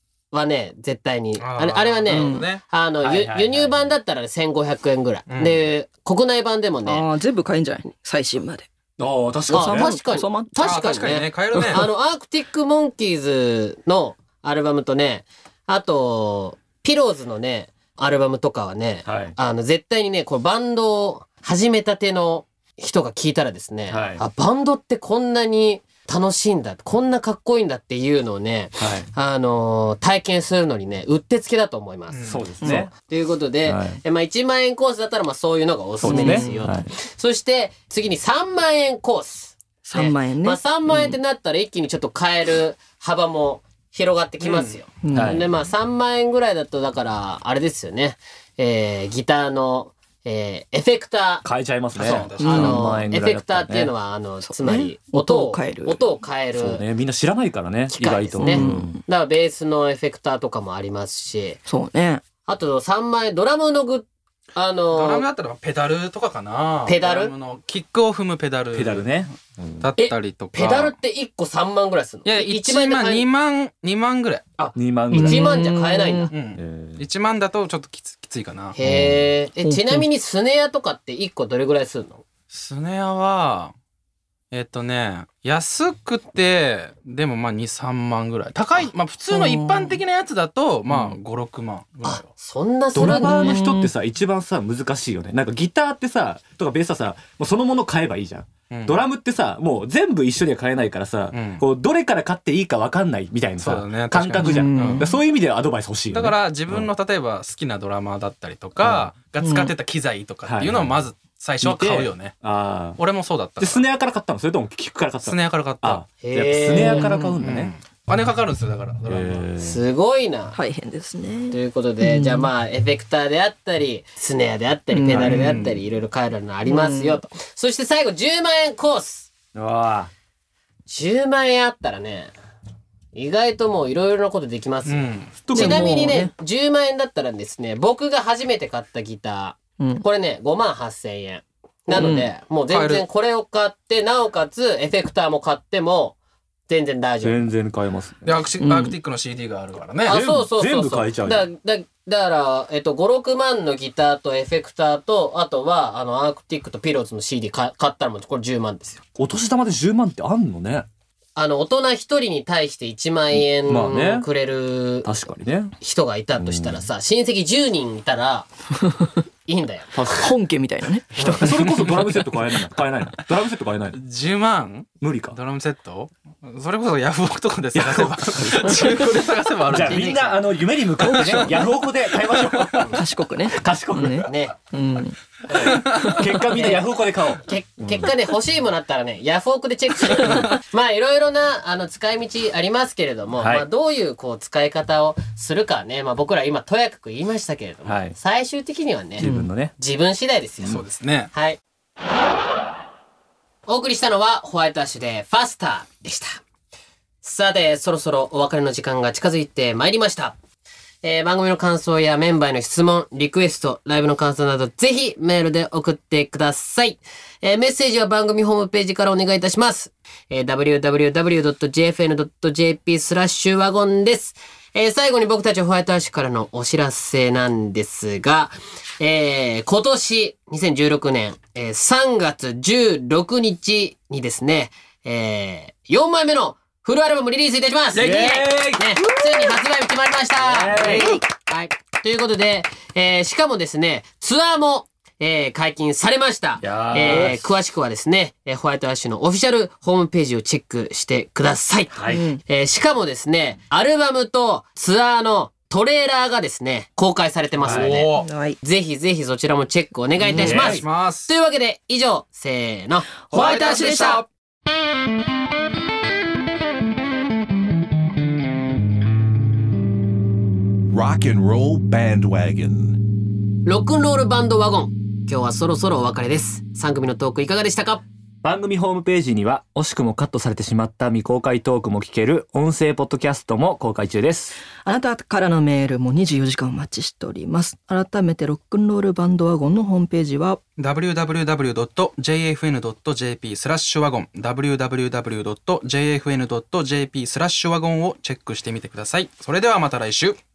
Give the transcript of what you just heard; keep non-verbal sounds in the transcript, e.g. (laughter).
はね、絶対に。あれあれはね、うんねあの、はいはいゆはい輸入版だったらね1500円ぐらい、で、国内版でもね、ああ全部買えんじゃない最新までああ、確あかに、ね。確かに。収まっ確かあに確かにねね。買えるね (laughs) あの、アークティックモンキーズのアルバムとね、あと、ピローズのね、アルバムとかはね、はいあの、絶対にね、これバンドを始めたての人が聞いたらですね、はいあ、バンドってこんなに楽しいんだ、こんなかっこいいんだっていうのをね、はい。あのー体験するのにね、うってつけだと思います。そうですね。ということで、はいえまあ、1万円コースだったら、まあ、そういうのがおすすめですよと。そ,、はいして、次に3万円コース。 3万円ねまあ、3万円ってなったら、一気にちょっと買える幅も広がってきますよ。はいで、まあ、3万円ぐらいだと、だから、あれですよね。えーギターの、えーエフェクター。変えちゃいますね。あの、 3万円エフぐらェだクタたーらっていうのね。は、あの、つうねまり、音を音を変える音を変える。そうね、みんな知らないからね。機意械外ですと。ね。うんだからベースのエフェクターとかもありますし、そうねあと3万円、ドラムのグッ、あドラムだの、ったらペダルとかかなペダルドラムのキックを踏むペダルペダルね。だったりとかペダルって1個3万ぐらいするのいや一1万で買え2万2万ぐらい2万ぐらい。 1万じゃ買えないんだ。うんえー1万だとちょっときつきついかなへーえ、ちなみにスネアとかって1個どれぐらいするのスネアはえっとね安くてでもまあ23万ぐらい高いまあ普通の一般的なやつだとまあ56万ぐらいあ、そんなすドるラマーのの人ってさ、一番さ、難しいよね。なんかギターってさ、とかベースはさ、もうそのもの買えばいいじゃん。うんドラムってさ、もう全部一緒には買えないからさ、うんこう、どれから買っていいか分かんないみたいなそさ、うだね感覚じゃ確ん。だかにうんからそういう意味ではアドバイス欲しいよ、ね。だから自分の例えば好きなドラマーだったりとかが使ってた機材とかっていうのをまず最初は買うよねああ。俺もそうだったで、かスネアから買ったのそれともキックから買っらたスのネアから買っあた、へーやっぱスネアから買うんだね。お金かかるんですよだからドラマーえーすごいな。大変ですねということで、じゃあまあエフェクターであったりスネアであったりペダルであったり、いろいろ変えるのありますよと、そして最後10万円コースうわ10万円あったらね意外ともういろいろなことできますよ、あ。ちなみにもうね10万円だったらですね僕が初めて買ったギター、うんこれね5万8,000円なので、もう全買え然るこれを買ってなおかつエフェクターも買っても全然大丈夫全然買えますね。でアクシアークティックの CD があるからねあ、そうそうそうそう。全部変えちゃうじだゃだだから、えっと、5、6万のギターとエフェクターと、あとは、あの、アークティックとピローズの CD か買ったらもう、これ10万ですよ。お年玉で10万ってあんのね。あの、大人一人に対して1万まあね円くれる確かにね。人がいたとしたらさ、親戚10人いた (laughs) ら、いいんだよ。本家みたいなねそれこそドラムセット買えないの買えないのドラムセット買えないの10万無理かドラムセットそれこそヤフオクとかで探せば中古で探せばあるじゃあみんなあの夢に向か (laughs) ってねヤフオクで買いましょう賢くね。賢くね。ねうん。結果みんなヤフオクで買おうけ結果ね、欲しいものあったらね、ヤフオクでチェックす (laughs) る。まあ、いろいろな、あの、使い道ありますけれども、はいまあ、どういう、こう、使い方をするかね、まあ、僕ら今、とやかく言いましたけれども、はい最終的にはね、自分のね自分次第ですよ。そうですねはい。お送りしたのは、ホワイトアッシュで、ファスターでした。さて、そろそろお別れの時間が近づいてまいりました。えー番組の感想やメンバーへの質問、リクエスト、ライブの感想など、ぜひメールで送ってください。えーメッセージは番組ホームページからお願いいたします。えー www.jfn.jp スラッシュワゴンです。えー最後に僕たちホワイトアッシュからのお知らせなんですが、えー今年2016年、えー3月16日にですね、え4枚目のフルアルバムリリースいたしますイエーイねついに発売日決まりましたイエーイはい。ということで、えーしかもですね、ツアーも、えー解禁されました。やーえー詳しくはですね、えーホワイトアッシュのオフィシャルホームページをチェックしてください。はいえーしかもですね、アルバムとツアーのトレーラーがですね、公開されてますので、おーはい。ぜひぜひそちらもチェックお願いいたしおま願いすし。ますというわけで、以上、せーの、ホワイトアッシュでした。 Rock and Roll Bandwagon. ロックンロールバンドワゴン。今日はそろそろお別れです。3組のトークいかがでしたか番組ホームページには惜しくもカットされてしまった未公開トークも聞ける音声ポッドキャストも公開中ですあなたからのメールも24時間お待ちしております。改めてロックンロールバンドワゴンのホームページは www.jfn.jp スラッシュワゴン www.jfn.jp スラッシュワゴンをチェックしてみてくださいそれではまた来週